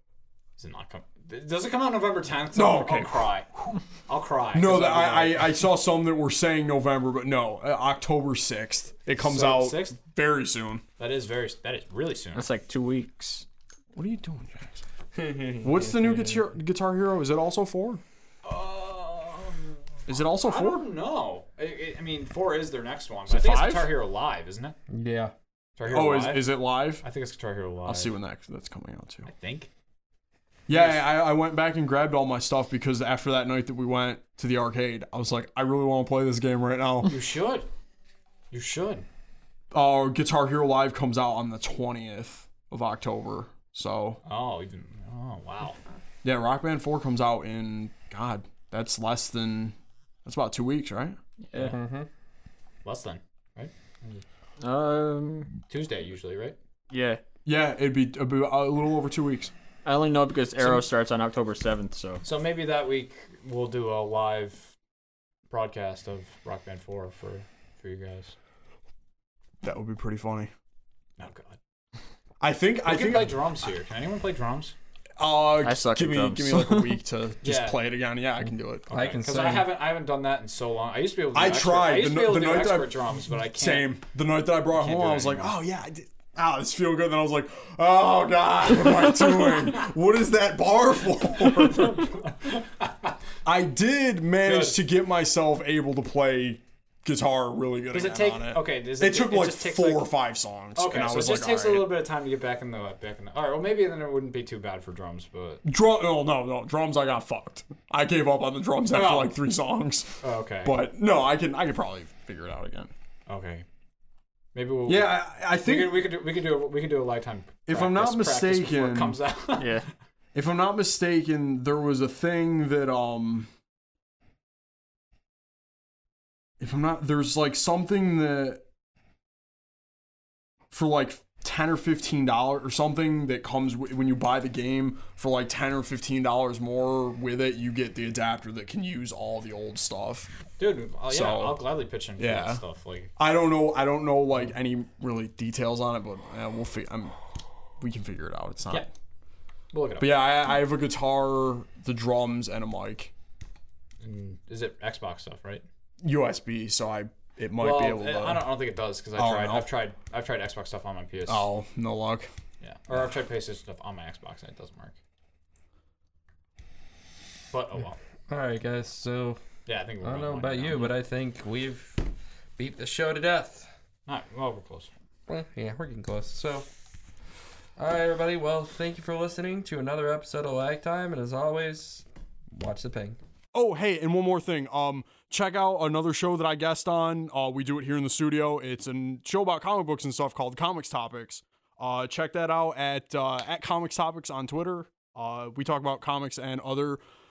Is it not come? Does it come out November tenth? No, I'll, okay. I'll cry. I'll cry. No, 'cause that I'll be I, like- I I saw some that were saying November, but no, uh, October sixth. It comes So, out 6th? very soon. that is very that is really soon. That's like two weeks. What are you doing, Jax? What's the new guitar Guitar Hero? Is it also four? Um, Is it also I four? don't know. I, I- I mean, four is their next one. But I think five? it's Guitar Hero Live, isn't it? Yeah. Guitar Hero Oh, is, Live. is it live? I think it's Guitar Hero Live. I'll see when that that's coming out too. I think. Yeah, I, I went back and grabbed all my stuff because after that night that we went to the arcade, I was like, I really want to play this game right now. You should. You should. Oh, Guitar Hero Live comes out on the twentieth of October, so Oh, even. Oh, wow. Yeah, Rock Band 4 comes out in, God, that's less than, that's about two weeks, right? Less than Um, Tuesday usually, right? yeah. Yeah, it'd be, it'd be a little over two weeks. I only know because Arrow starts on October 7th, so. So maybe that week we'll do a live broadcast of Rock Band Four for for you guys. That would be pretty funny. Oh God. I think, I I can think, play drums here. Can anyone play drums? uh, I suck give at me, drums. give me like a week to just Yeah. play it again. Yeah, I can do it. I can Because I sing. haven't I haven't done that in so long. I used to be able to. Do I expert- tried. I used to The be no- able to the do night that I- expert drums, but I can't. Same. The night that I brought Can't home, do I it was like, anymore. oh yeah, I did. Ah, this feel good. Then I was like, oh god, what am I doing? what is that bar for? I did manage Good. to get myself able to play guitar really good Does again it take? on it. Okay. Does it, It took it like just takes four like- or five songs. Okay, and I so was it just like, takes "All a right." little bit of time to get back in the back in the. All right, well maybe then it wouldn't be too bad for drums, but Drum, no, no, no. Drums, I got fucked. I gave up on the drums after Oh. like three songs. oh, okay. But no, I can, I can probably figure it out again. okay, maybe we'll. Yeah, I, I we think could we could do we could do a, we could do a lifetime. If I'm not practice- practice before mistaken- it comes out. Yeah. if I'm not mistaken, there was a thing that um if I'm not there's like something that for like 10 or 15 dollars or something that comes w- when you buy the game for like 10 or 15 dollars more with it you get the adapter that can use all the old stuff Dude, uh, yeah, So- I'll gladly pitch in for Yeah. that stuff. Like, i don't know i don't know like any really details on it but uh, we'll fi- I'm, we can figure it out it's not yeah, we'll look it up. but yeah I, I have a guitar the drums and a mic And is it Xbox stuff, right? USB, so I it might well, be able I- to. I don't, I don't think it does because I Oh, tried. no. I've tried. I've tried Xbox stuff on my PS. oh, no luck. yeah, or I've tried PlayStation stuff on my Xbox and it doesn't work. But oh well. All right, guys. So Yeah, I think we're I don't gonna know wind about it you, down. but I think we've beat the show to death. All right, well, we're close. Well, yeah, we're getting close. So, all right, everybody. Well, thank you for listening to another episode of Lag Time, and as always, watch the ping. Oh, hey, and one more thing. Um, check out another show that I guest on. Uh, we do it here in the studio. It's a show about comic books and stuff called Comics Topics. Uh, check that out at uh, at Comics Topics on Twitter. Uh, we talk about comics and other